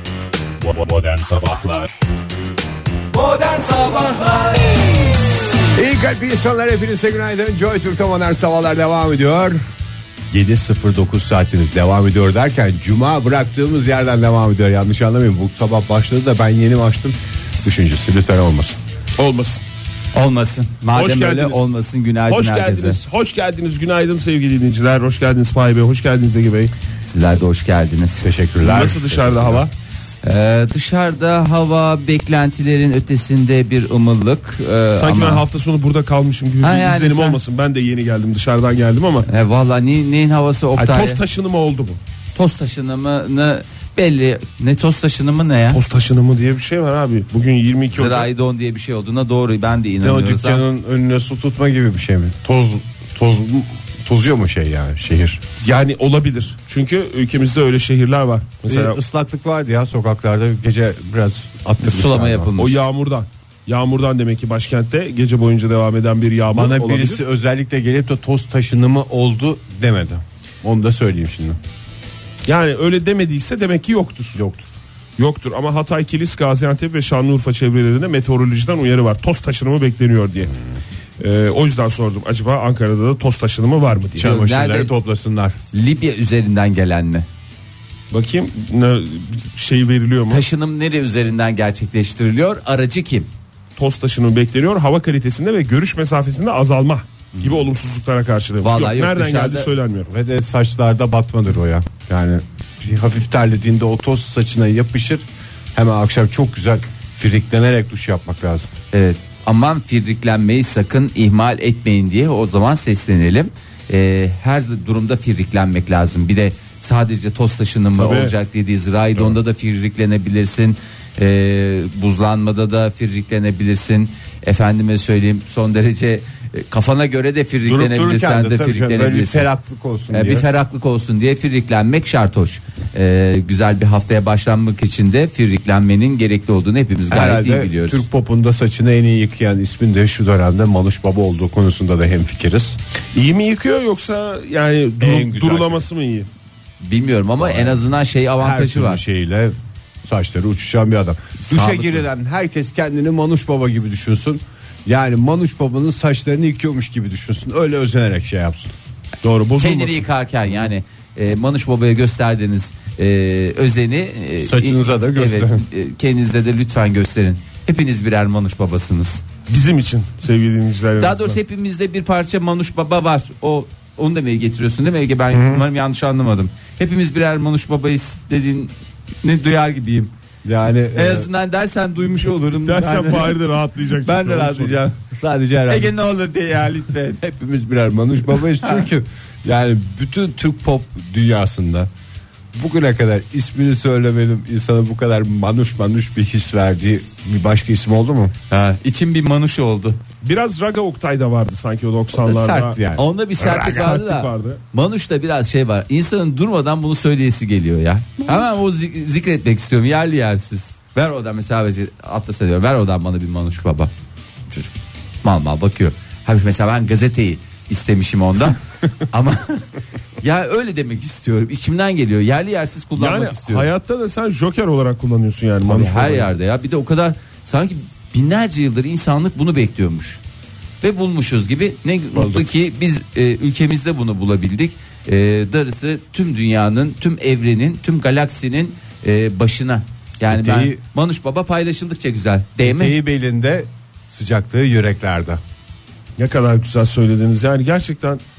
Bo- Modern Sabahlar İyi kalp insanlar hepinize günaydın. Joy Türk'te modern sabahlar devam ediyor. 7.09 saatiniz devam ediyor derken Cuma bıraktığımız yerden devam ediyor. Yanlış anlamayın bu sabah başladı da ben yeni açtım. Düşüncesi lütfen olmasın. Olmasın. Olmasın. Madem Hoş öyle geldiniz. olmasın günaydın Hoş herkese. geldiniz. Hoş geldiniz. Günaydın sevgili dinleyiciler. Hoş geldiniz Fahri Bey. Hoş geldiniz Ege Bey. Sizler de hoş geldiniz. Teşekkürler. Nasıl dışarıda hava? Ee, dışarıda hava beklentilerin ötesinde bir ımıllık. Ee, Sanki ama- ben hafta sonu burada kalmışım gibi Ha bir yani izlenim sen- olmasın. Ben de yeni geldim dışarıdan geldim ama. He, valla ne, e, neyin havası Ay, Oktay? toz taşını mı oldu bu? toz taşınımını belli. Ne toz taşınımı ne ya? Toz taşını mı diye bir şey var abi. Bugün 22 Ocak. Zirai don diye bir şey olduğuna doğru ben de Ne o inanıyorum. dükkanın önüne su tutma gibi bir şey mi? Toz toz tozuyor mu şey yani şehir? Yani olabilir. Çünkü ülkemizde öyle şehirler var. Mesela Mesela Ee, ıslaklık vardı ya sokaklarda gece biraz attırmışlar. Sulama galiba. yapılmış. o yağmurdan. Yağmurdan demek ki başkentte gece boyunca devam eden bir yağmur Bana olabilir. birisi özellikle gelip de toz taşınımı oldu demedi. Onu da söyleyeyim şimdi. Yani öyle demediyse demek ki yoktur. Yoktur. Yoktur ama Hatay, Kilis, Gaziantep ve Şanlıurfa çevrelerinde meteorolojiden uyarı var. Toz taşınımı bekleniyor diye. Ee, o yüzden sordum acaba Ankara'da da toz taşınımı var mı diye. Çam- Çamaşırları Nerede? toplasınlar. Libya üzerinden gelen mi? Bakayım ne, şey veriliyor mu? Taşınım nere üzerinden gerçekleştiriliyor? Aracı kim? toz taşınımı bekleniyor. Hava kalitesinde ve görüş mesafesinde azalma gibi olumsuzluklara karşı demiş. Vallahi yok, nereden dışarıda- geldi söylenmiyor. Ve de saçlarda batmadır o ya. Yani bir hafif terlediğinde o toz saçına yapışır. Hemen akşam çok güzel friklenerek duş yapmak lazım. Evet. Ee, Aman firriklenmeyi sakın ihmal etmeyin diye o zaman seslenelim. Ee, her durumda firriklenmek lazım. Bir de sadece toz taşınımı Tabii. olacak dediği zirai donda da firriklenebilirsin. Ee, buzlanmada da firriklenebilirsin. Efendime söyleyeyim son derece e, kafana göre de Durup firriklenebilirsin. dururken Sen de de tabii canım, böyle bir firriklenebilirsin. ferahlık olsun Ee, diye. bir ferahlık olsun diye firriklenmek şart hoş. Ee, güzel bir haftaya başlanmak için de firriklenmenin gerekli olduğunu hepimiz gayet iyi Herhalde biliyoruz. Türk popunda saçını en iyi yıkayan ismin de şu dönemde Manuş Baba olduğu konusunda da hemfikiriz. İyi mi yıkıyor yoksa yani En durum, güzel durulaması mı iyi? Bilmiyorum ama en azından şey Her avantajı türlü var. şeyle saçları uçuşan bir adam. Duşa Sağlıklı. girilen herkes kendini Manuş Baba gibi düşünsün. Yani Manuş Baba'nın saçlarını yıkıyormuş gibi düşünsün. Öyle özenerek şey yapsın. Doğru şey Kendini bozulmasın. yıkarken yani e, Manuş Baba'ya gösterdiğiniz e, özeni e, Saçınıza da gösterin. Evet, e, kendinize de lütfen gösterin. Hepiniz birer Manuş Babasınız. Bizim için sevgili dinleyiciler. en Daha azından. doğrusu hepimizde bir parça Manuş Baba var. O onu demeye getiriyorsun değil mi Ege? Ben umarım yanlış anlamadım. Hepimiz birer Manuş Babayız dediğini duyar gibiyim. Yani En e, azından dersen duymuş olurum. Dersen ben de, Fahri de rahatlayacak. ben çünkü de onu razıyacağım. sadece herhalde Ege ne olur diye ya lütfen. hepimiz birer Manuş Baba'yız. Çünkü yani bütün Türk pop dünyasında bugüne kadar ismini söylemedim insana bu kadar Manuş Manuş bir his verdiği bir başka isim oldu mu? Ha, içim bir Manuş oldu. Biraz Raga Oktay da vardı sanki o O 90'larda. da sert yani. Onda bir sertlik Raga. vardı da. Sertlik vardı. Manuş'ta biraz şey var. İnsanın durmadan bunu söyleyesi geliyor ya. Hemen o zik- zikretmek istiyorum yerli yersiz. Ver oradan mesela bizi atlasa diyor. Ver oradan bana bir Manuş baba. Çocuk mal mal bakıyor. Halbuki mesela ben gazeteyi istemişim ondan. Ama ya öyle demek istiyorum. İçimden geliyor. Yerli yersiz kullanmak Yani istiyorum. hayatta da sen Joker olarak kullanıyorsun yani. Abi Manuş her Baba'yı. yerde ya. Bir de o kadar sanki binlerce yıldır insanlık bunu bekliyormuş. Ve bulmuşuz gibi ne mutlu ki biz e, ülkemizde bunu bulabildik. E, darısı tüm dünyanın, tüm evrenin, tüm galaksinin e, başına. Yani ben Eteği- Manuş Baba paylaşıldıkça güzel. Değil Şey mi? Eteği belinde sıcaklığı yüreklerde. Ne kadar güzel söylediniz. Yani gerçekten